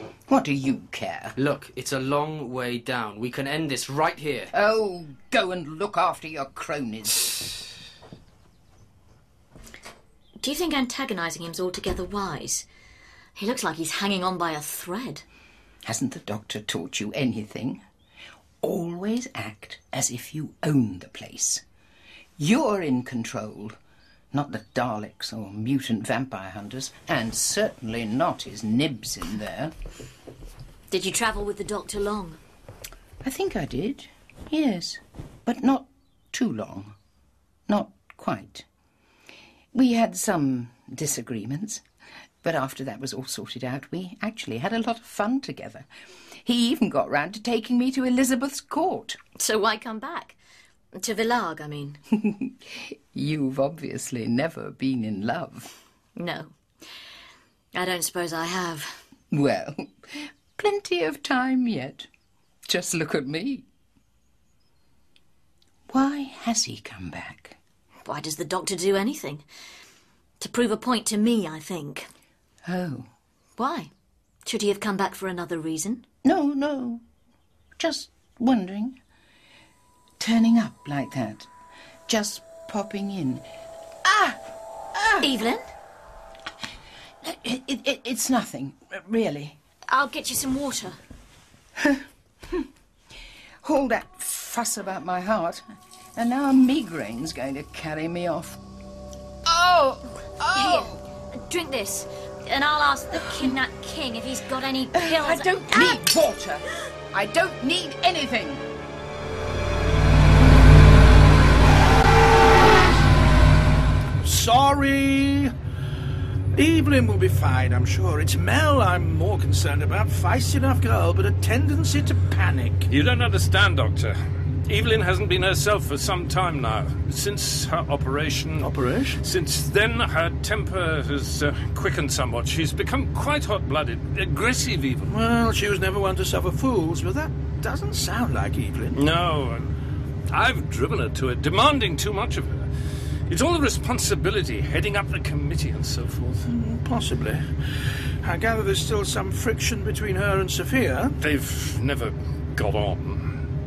What do you care? Look, it's a long way down. We can end this right here. Oh, go and look after your cronies. Do you think antagonising him's altogether wise? He looks like he's hanging on by a thread. Hasn't the doctor taught you anything? Always act as if you own the place. You're in control, not the Daleks or mutant vampire hunters, and certainly not his nibs in there. Did you travel with the doctor long? I think I did, yes, but not too long. Not quite. We had some disagreements. But after that was all sorted out, we actually had a lot of fun together. He even got round to taking me to Elizabeth's court. So why come back? To Villarg, I mean. You've obviously never been in love. No. I don't suppose I have. Well, plenty of time yet. Just look at me. Why has he come back? Why does the doctor do anything? To prove a point to me, I think. Oh. Why? Should he have come back for another reason? No, no. Just wondering. Turning up like that. Just popping in. Ah! ah! Evelyn? It, it, it, it's nothing, really. I'll get you some water. All that fuss about my heart, and now a migraine's going to carry me off. Oh! Oh! Here, drink this and I'll ask the kidnapped king if he's got any pills. Ah! I don't need water. I don't need anything. Sorry. Evelyn will be fine, I'm sure. It's Mel I'm more concerned about. Feisty enough girl, but a tendency to panic. You don't understand, Doctor. Evelyn hasn't been herself for some time now. Since her operation. Operation? Since then, her temper has uh, quickened somewhat. She's become quite hot blooded, aggressive even. Well, she was never one to suffer fools, but that doesn't sound like Evelyn. No, I've driven her to it, demanding too much of her. It's all the responsibility, heading up the committee and so forth. Mm, possibly. I gather there's still some friction between her and Sophia. They've never got on.